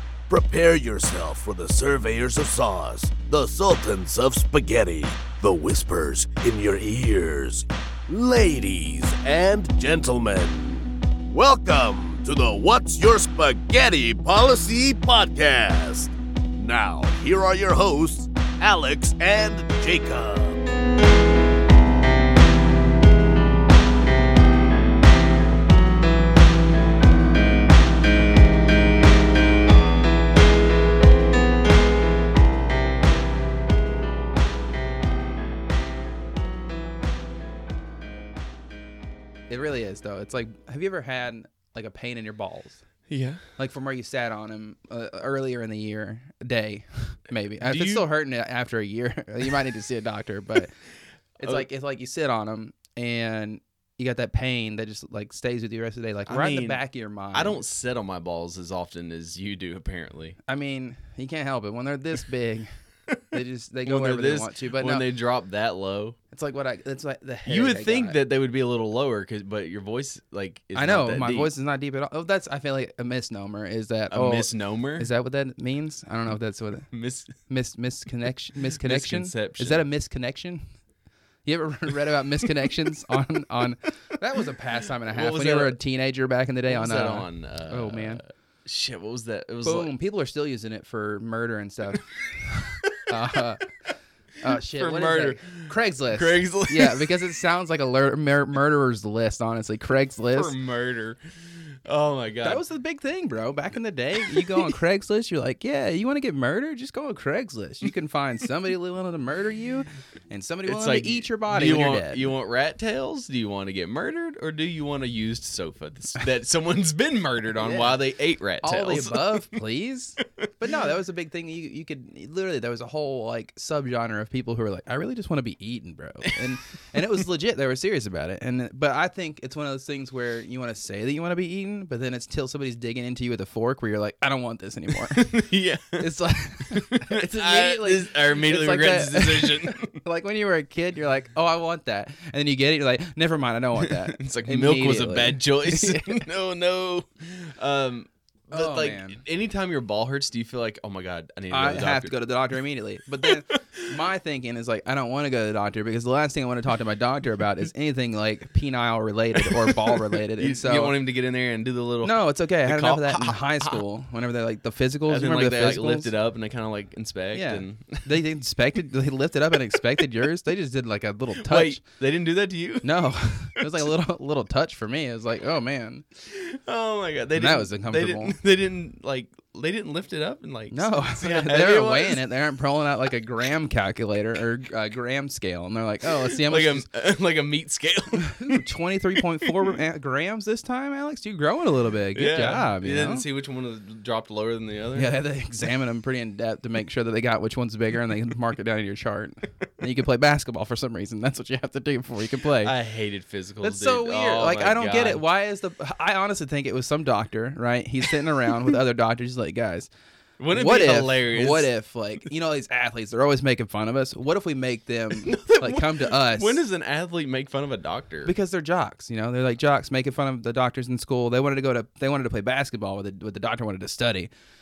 Prepare yourself for the surveyors of saws, the sultans of spaghetti, the whispers in your ears. Ladies and gentlemen, welcome to the What's Your Spaghetti Policy Podcast. Now, here are your hosts, Alex and Jacob. It really is though. It's like, have you ever had like a pain in your balls, Yeah. like from where you sat on them uh, earlier in the year, day, maybe? Uh, if Do it's you- still hurting after a year, you might need to see a doctor. But it's Oh. like it's like you sit on them and you got that pain that just like stays with you the rest of the day, like I right in the mean, back of your mind. I don't sit on my balls as often as you do, apparently. I mean, you can't help it when they're this big. They just they go When they're wherever this- they want to, but when no, they drop that low, it's like what I. It's like the headache you would I think got. that they would be a little lower, cause, but your voice, like, is I not know that my deep. voice is not deep at all. Oh, that's I feel like a misnomer is that a oh, misnomer. Is that what that means? I don't know if that's what it, Mis- mis misconnection misconnection Misconception. is that a misconnection? You ever read about misconnections on on that was a pastime and a half was when you that- were a teenager back in the day what on was that uh, on? Uh, oh, man. shit! What was that? It was boom like, people are still using it for murder and stuff. uh, oh shit! For what is murder. that? Craigslist. Craigslist. Yeah, because it sounds like a lur- mur- murderer's list. Honestly, Craigslist. for murder. Oh my god! That was the big thing, bro. Back in the day, you go on Craigslist, you're like, yeah, you want to get murdered? Just go on Craigslist. You can find somebody willing to murder you and somebody it's willing like to eat your body You when want you're dead. you want rat tails? Do you want to get murdered, or do you want a used sofa that's- that someone's been murdered on Yeah. while they ate rat All tails? the above, please. but no, that was a big thing. You you could literally there was a whole like subgenre of people who were like, I really just want to be eaten, bro. And and it was legit. They were serious about it. And but I think it's one of those things where you want to say that you want to be eaten, but then it's till somebody's digging into you with a fork where you're like, I don't want this anymore. yeah. it's like it's immediately I, this- I immediately it's like regret that- this decision. like when you were a kid, you're like, "Oh, I want that," and then you get it, you're like, "Never mind, I don't want that." it's like milk was a Immediately. bad choice. no, no. Um, but Oh, like man. anytime your ball hurts, do you feel like, oh my god, I need to go I to the have doctor? to go to the doctor immediately. But then my thinking is like, I don't want to go to the doctor because the last thing I want to talk to my doctor about is anything like penile related or ball related. You, and so you don't want him to get in there and do the little. no, it's okay. I had The enough of cough- that in high school. Whenever they like the physicals, And then remember like the they like, lift physicals? it up and they kind of like inspect. Yeah. And... They inspected, they lifted up and inspected yours. They just did like a little touch. Wait, they didn't do that to you? No, it was like a little little touch for me. It was like, oh man, Oh my god, they And that didn't- was they didn't- uncomfortable. They didn't, like they didn't lift it up and like No, s- see how heavy they're it was? weighing it. They aren't pulling out like a gram calculator or a gram scale, and they're like, "Oh, let's see how much." like a like a meat scale. Twenty-three point four grams this time, Alex. You growing a little bit. Good yeah, job. You, You, know? didn't see which one was- dropped lower than the other. yeah, they had to examine them pretty in depth to make sure that they got which one's bigger, and they can mark it down in your chart. And you can play basketball for some reason. That's what you have to do before you can play. I hated physicals. That's dude. so weird. Oh, like my I don't get God. it. Why is the? I honestly think it was some doctor. Right? He's sitting around with other doctors. He's like, guys, Wouldn't it what be if, hilarious? What if, like, you know, these athletes, they're always making fun of us. What if we make them, that like, would- come to us? When does an athlete make fun of a doctor? because they're jocks, you know, they're like jocks making fun of the doctors in school. They wanted to go to, they wanted to play basketball, what the, what the doctor wanted to study,